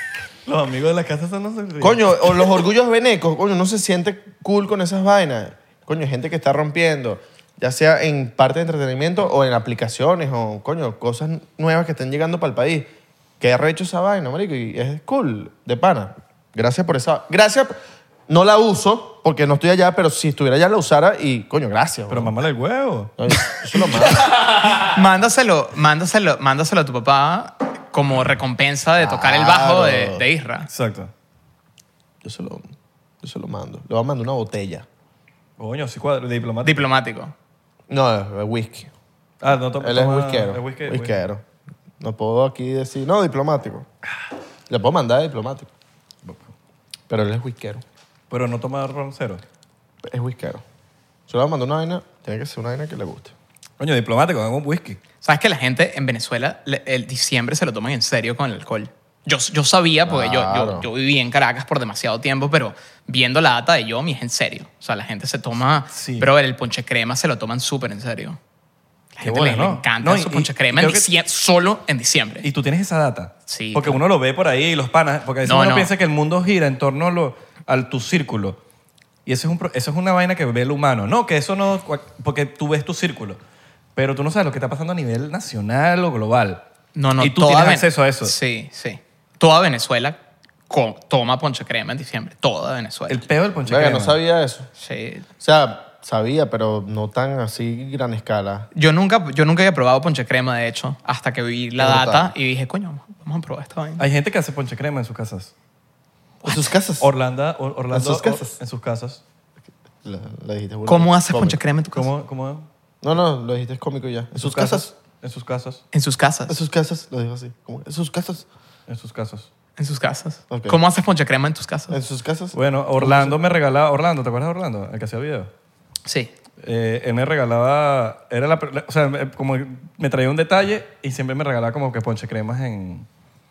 los amigos de la casa son los suscritos. Coño, o los orgullos venecos, coño, uno se siente cool con esas vainas. Coño, gente que está rompiendo, ya sea en parte de entretenimiento o en aplicaciones o, coño, cosas nuevas que estén llegando para el país. Que ha rehecho esa vaina, marico, y es cool, de pana. Gracias por esa. Gracias. No la uso porque no estoy allá, pero si estuviera allá la usara y, coño, gracias. Pero weón. mamá el huevo. No, Eso es lo malo. Mándaselo, mándaselo, mándaselo a tu papá como recompensa de tocar el bajo de, Claro. de Isra. Exacto. Yo se lo, yo se lo mando. Le voy a mandar una botella. Coño, sí cuadro, diplomático. Diplomático. No, es whisky. ah, no, to- Él es toma- pues. whiskero. Es whiskero. Whiskero. No puedo aquí decir, no, diplomático. Le puedo mandar diplomático. Pero él es whiskero. Pero no toma ron cero. Es whiskero. Se le voy a mandar una vaina, tiene que ser una vaina que le guste. Coño, diplomático, hago un whisky. ¿Sabes que la gente en Venezuela le- el diciembre se lo toman en serio con el alcohol? Yo, yo sabía, porque yo- yo, yo, Claro. viví en Caracas por demasiado tiempo, pero viendo la data de Yomi es en serio. O sea, la gente se toma... Sí. Pero el ponche crema se lo toman súper en serio. La gente le- le, encanta No, esos y- ponches y crema en creo que- diciem- solo en diciembre. Y tú tienes esa data. Sí, Porque claro. uno lo ve por ahí y los panas. Porque a veces No, uno no. piensa que el mundo gira en torno a, lo- a tu círculo. Y eso es, un, pro- eso es una vaina que ve el humano. No, que eso no. Porque tú ves tu círculo. Pero tú no sabes lo que está pasando a nivel nacional o global. No, no, Y tú toda tienes Ven- acceso a eso. Sí, sí. Toda Venezuela co- toma ponche crema en diciembre. Toda Venezuela. El peo del ponche Verga, crema. no sabía eso. Sí. O sea, sabía, pero no tan así gran escala. Yo nunca, yo nunca había probado ponche crema, de hecho, hasta que vi la Qué data brutal. y dije, coño, vamos- vamos a probar esta vaina. Hay gente que hace ponche crema en sus casas. En sus casas. Orlando, Or- Orlando. sus Or- casas? En sus casas. La- la dijiste burda. ¿Cómo haces Cómico. ponche crema en tu casa? ¿Cómo, cómo en No, no, lo dijiste es cómico ya. En sus casas. En sus casas. En sus casas. En sus casas, lo dijo así. como, En sus casas. En sus casas. En sus casas. Ok. ¿Cómo haces ponche crema en tus casas? En sus casas. Bueno, Orlando me regalaba. Orlando, ¿te acuerdas de Orlando? El que hacía el video. Sí. Eh, él me regalaba, era la, o sea, me- como me traía un detalle y siempre me regalaba como que ponche cremas en,